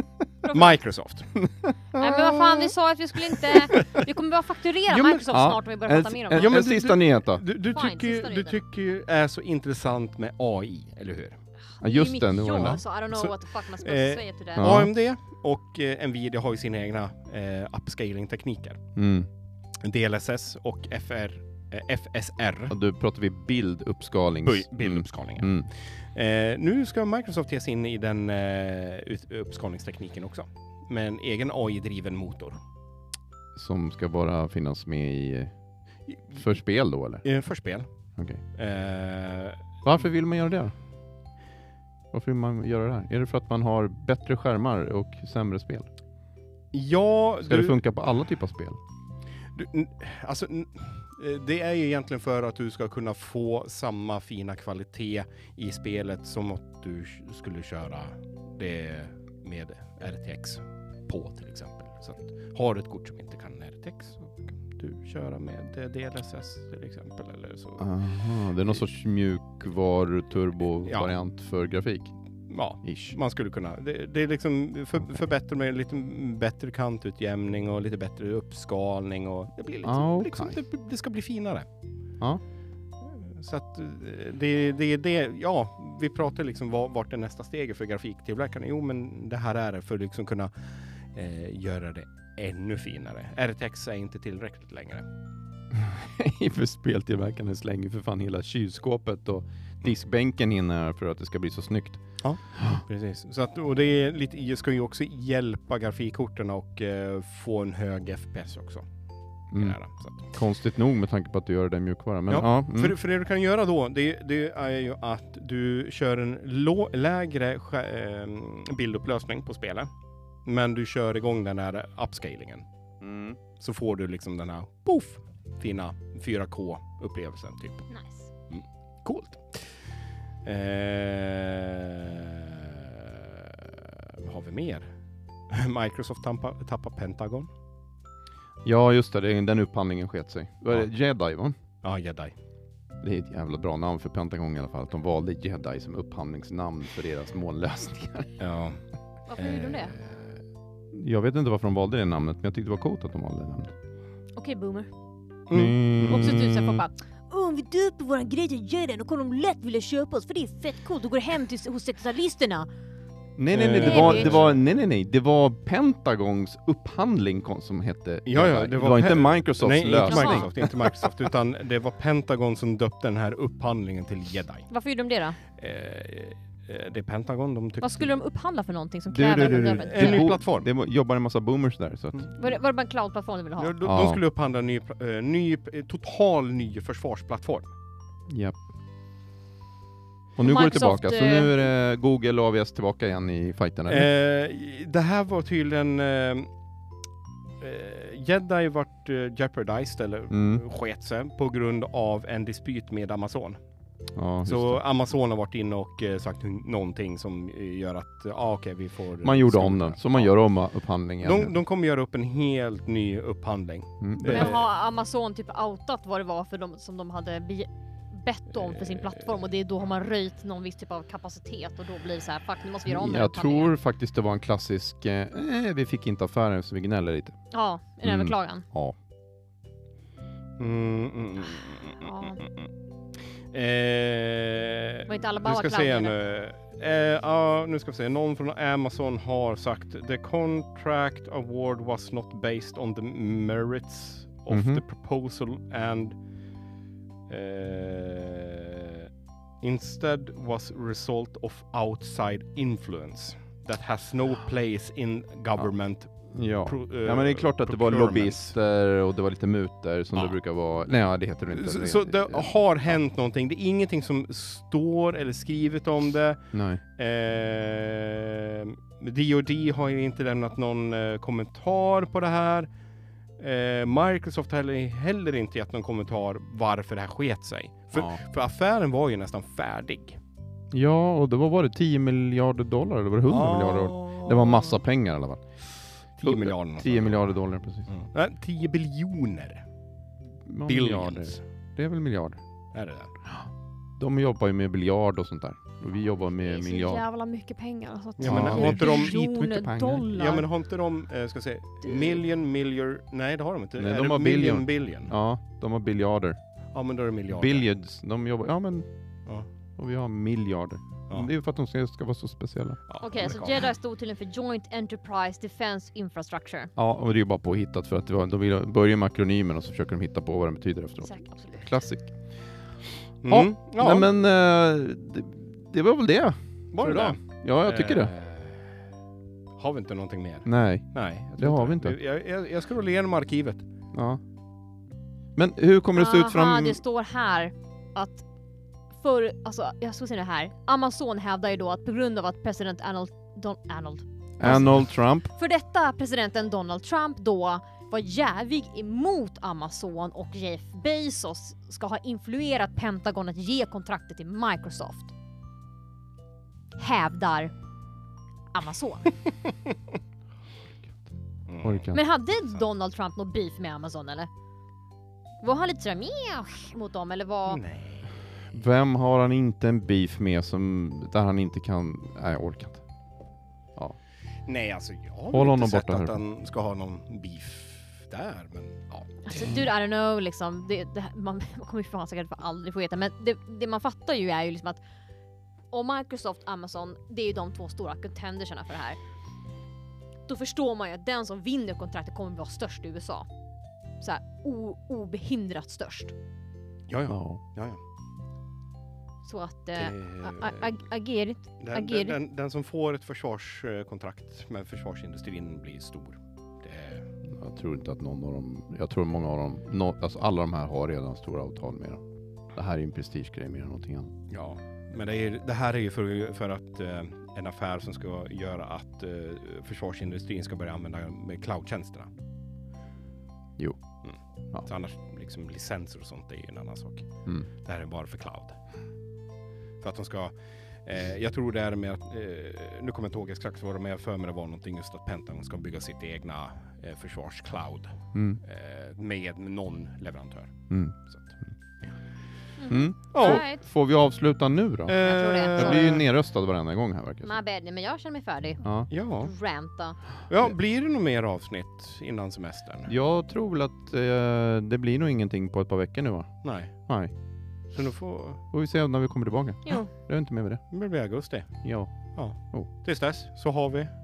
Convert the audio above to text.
Microsoft. Nej men vad fan, vi sa att vi skulle inte... Vi kommer behöva fakturera Jo, men- Microsoft ja, Eh, snart om vi börjar En, prata mer om en, det. men en du- sista nyhet då. Du, du, Fine, sista tycker, ju- du nyheten. tycker ju är så intressant med AI, eller hur? Ja, Just det, nu var det det. är där. mitt jobb, så I don't know Så- what the fuck man ska eh, säga till det. Ja. AMD och eh, Nvidia har ju sina egna eh, upscaling-tekniker. Mm. DLSS och FR, eh, FSR. Och då pratar vi bilduppskalnings... Böj- Bilduppskalningen. Mm. Mm. Eh, nu ska Microsoft ge sig in i den eh, ut- uppskalningstekniken också. Med en egen AI-driven motor. Som ska bara finnas med i... eh, För spel då eller? Eh, för spel. Okej. Eh, Varför vill man göra det? då? Varför vill man göra det här? Är det för att man har bättre skärmar och sämre spel? ja, Ska det funka på alla typer av spel? Du, n- alltså, n- eh, det är ju egentligen för att du ska kunna få samma fina kvalitet i spelet som att du sh- skulle köra det med RTX på till exempel. Så att, har du ett kort som inte kan RTX så kan du köra med eh, DLSS till exempel eller så. Aha, det är någon sorts mjukvaru-turbo-variant för grafik? Ja, Ish. man skulle kunna. Det, det är liksom för, förbättra med lite bättre kantutjämning och lite bättre uppskalning och det blir liksom, Ah, okej. liksom det, det ska bli finare. Ja. Så att eh, det, det är det, ja, vi pratar liksom vad, vart är nästa steget för grafiktillverkarna? Jo, men det här är det för att liksom kunna eh, göra det ännu finare. RTX är inte tillräckligt längre. för speltillverkarna slänger för fan hela kylskåpet och diskbänken in här för att det ska bli så snyggt. Precis. Så att, och det är lite, ska ju också hjälpa grafikkorten och eh, få en hög FPS också. Mm. Nära. Så att, Konstigt nog med tanke på att du gör det i mjukvara. Men, ja, Ja, mm. För, för det du kan göra då, det, det är ju att du kör en lå, lägre skär, bildupplösning på spelet. Men du kör igång den här upscalingen. Mm. Så får du liksom den här poff, fina 4K-upplevelsen typ. Nice. Coolt. Eh, vad har vi mer? Microsoft tampa, tappar Pentagon. Ja, just det. det- Den upphandlingen sket sig. Var det Ja. Jedi, va? Ja, Jedi. Det är ett jävla bra namn för Pentagon i alla fall. Att de valde Jedi som upphandlingsnamn för deras molnlösningar. Ja. eh, Varför gjorde Eh. de det? Jag vet inte varför de valde det namnet, men jag tyckte det var coolt att de valde det namnet. Okej boomer. Mm. Också typ såhär folk bara "Åh, om vi döper våran grej till Jedi då kommer de lätt vilja köpa oss för det är fett coolt och går hem till, hos sexualisterna. Nej, nej, nej. Det Eh, var, bitch. det var, nej, nej, nej. Det var Pentagons upphandling kon- som hette Ja, ja, Jedi. det det var var, inte Pe- Microsofts Nej, inte lösning. Jaha. Microsoft, inte Microsoft, utan det var Pentagon som döpte den här upphandlingen till Jedi. Varför gjorde de det då? Eh, eh, det är Pentagon, de tyckte... Vad skulle de upphandla för någonting som Du, du, kräver du, en du. nödvändig- En Det ny bo- plattform. Det var- jobbar en massa boomers där, så att... Mm. Var det, var det bara en cloud-plattform du ville ha? Ja, de, Ja. de skulle upphandla en ny, pla- eh, ny, eh, total ny försvarsplattform. Japp. Och nu går det Microsoft, eh, tillbaka, så nu är det Google och AWS tillbaka igen i fighten. Eh, eller? det här var tydligen... Eh, eh, Jedi vart eh, jeopardized, eller Mm. sket sig, på grund av en dispyt med Amazon. Ja, just Så det. Amazon har varit inne och eh, sagt n- någonting som eh, gör att, eh, ah, okej, vi får... Man gjorde skrota om den, här. så man Ja. gör om upphandlingen. De, eh, de kommer göra upp en helt ny upphandling. Mm. det- Men har Amazon typ outat vad det var för de, som de hade be- bett om för sin Eh. plattform och det är då har man röjt någon viss typ av kapacitet och då blir det så här fuck nu måste vi göra om den här Mm, Jag upphandlingen." tror faktiskt det var en klassisk, eh, eh, vi fick inte affären så vi gnäller lite. Ja, en Mm. överklagan. Ja. Mm, mm, mm, Ja. mm, mm, mm. Eh, Var inte alla bara vi ska clown, se eller? nu. Eh, ja, nu ska vi se. Någon från Amazon har sagt the contract award was not based on the merits of Mhm. the proposal and eh, instead was result of outside influence that has no place in government. Ja. pro- eh, ja, men det är klart att det var procurement. lobbyister och det var lite mutor som Ja. det brukar vara. Nej, ja, det heter det inte. Så, Det- ah. så det har hänt någonting. Det är ingenting som står eller skrivet om det. Nej. Eh, DoD har ju inte lämnat någon eh, kommentar på det här. Eh, Microsoft har heller, heller inte gett någon kommentar varför det här sket sig. För, Ja. för affären var ju nästan färdig. ja, och då var- var det 10 miljarder dollar eller var det 100 miljarder dollar? Det var massa pengar i alla fall. 10 miljarder. 10 miljarder dollar precis. Mm. Nej, 10 biljoner. Ja, miljarder. Billions. Det är väl miljarder. Är det det? De jobbar ju med biljard och sånt där. Och eh, vi jobbar med miljard. jävla mycket pengar. Alltså, Ja, men tio har inte de biljoner skitmycket pengar? dollar. Ja men har inte de, eh, ska jag säga, million, million, nej det har de inte. Nej, är de det har million, billion. Ja. Ja, de har biljarder. men då är det miljarder. Billiards, de jobbar... Ja men... Ja. Och vi har miljarder. Ja. Det är ju för att de ska, ska vara så speciella. Ja, Okej, så amerikaner. Jedi stod tydligen för Joint Enterprise Defense Infrastructure. Ja, och det är ju bara påhittat för att det var, de vill börja med akronymen och så försöker de hitta på vad den betyder efteråt. Säkert, absolut. Classic. Mm. Ja, Nej men, eh, det, det var väl det. var det för det? idag. Ja, jag tycker det. Eh, Har vi inte någonting mer? Nej. Nej, jag Det tror har vi inte. Jag, jag, jag scrollar igenom arkivet. Ja. Men hur kommer det se ut Aha, fram... det står här att för, alltså jag ska se det här. Amazon hävdar ju då att på grund av att president Arnold, Don, Arnold Arnold Trump? för detta presidenten Donald Trump då var jävig emot Amazon och Jeff Bezos ska ha influerat Pentagon att ge kontraktet till Microsoft. Hävdar Amazon. Mm. Orkar. Men hade Donald Trump något beef med Amazon eller? Var han lite sådär meh mot dem eller var... Nej. Vem har han inte en beef med som, där han inte kan... Nej, jag orkar inte. Nej, alltså jag har Håll inte honom sett borta att här. han ska ha någon beef där, men ja. Alltså, dude, I don't know, liksom. Det, det, här- man, man kommer ju fan säkert för aldrig få veta, men det, det man fattar ju är ju liksom att och Microsoft Amazon, det är ju de två stora contendersarna för det här. Då förstår man ju att den som vinner kontraktet kommer vara störst i USA. Så här, o, obehindrat störst. Ja, ja. Ja. ja, ja. Så att... Eh, a- a- Det, ag- agerit. den, ager- den, den, den som får ett försvarskontrakt med försvarsindustrin blir stor. Det, Jag tror inte att någon av dem... Jag tror många av dem... No, alltså alla de här har redan stora avtal med dem. Det här är ju en prestigegrej mer än någonting annat. ja, men det, är, det här är ju för, för att eh, en affär som ska göra att eh, försvarsindustrin ska börja använda med cloudtjänsterna. Jo. Mm. Ja. Så annars, liksom licenser och sånt, det är ju en annan sak. Mm. Det här är bara för cloud. För att de ska... Eh, jag tror det är med att... Eh, nu kommer jag inte ihåg exakt vad de är för mig det var någonting just att Pentagon ska bygga sitt egna eh, försvarscloud Mm. eh, med någon leverantör. Mm. Så att, Mm. Ja. Right. Får vi avsluta nu då? Jag tror det. Eh, Jag blir ju nerröstad varenda gång här verkar det My som. bad, nej, men jag känner mig färdig. Ja. Ja. Ranta. ja, blir det nog mer avsnitt innan semestern? Jag tror väl att eh, det blir nog ingenting på ett par veckor nu va? Nej. Nej. Så då får... Får vi se när vi kommer tillbaka. Jo, Jag är inte med med det. Det blir det augusti. Ja. Tills dess så har vi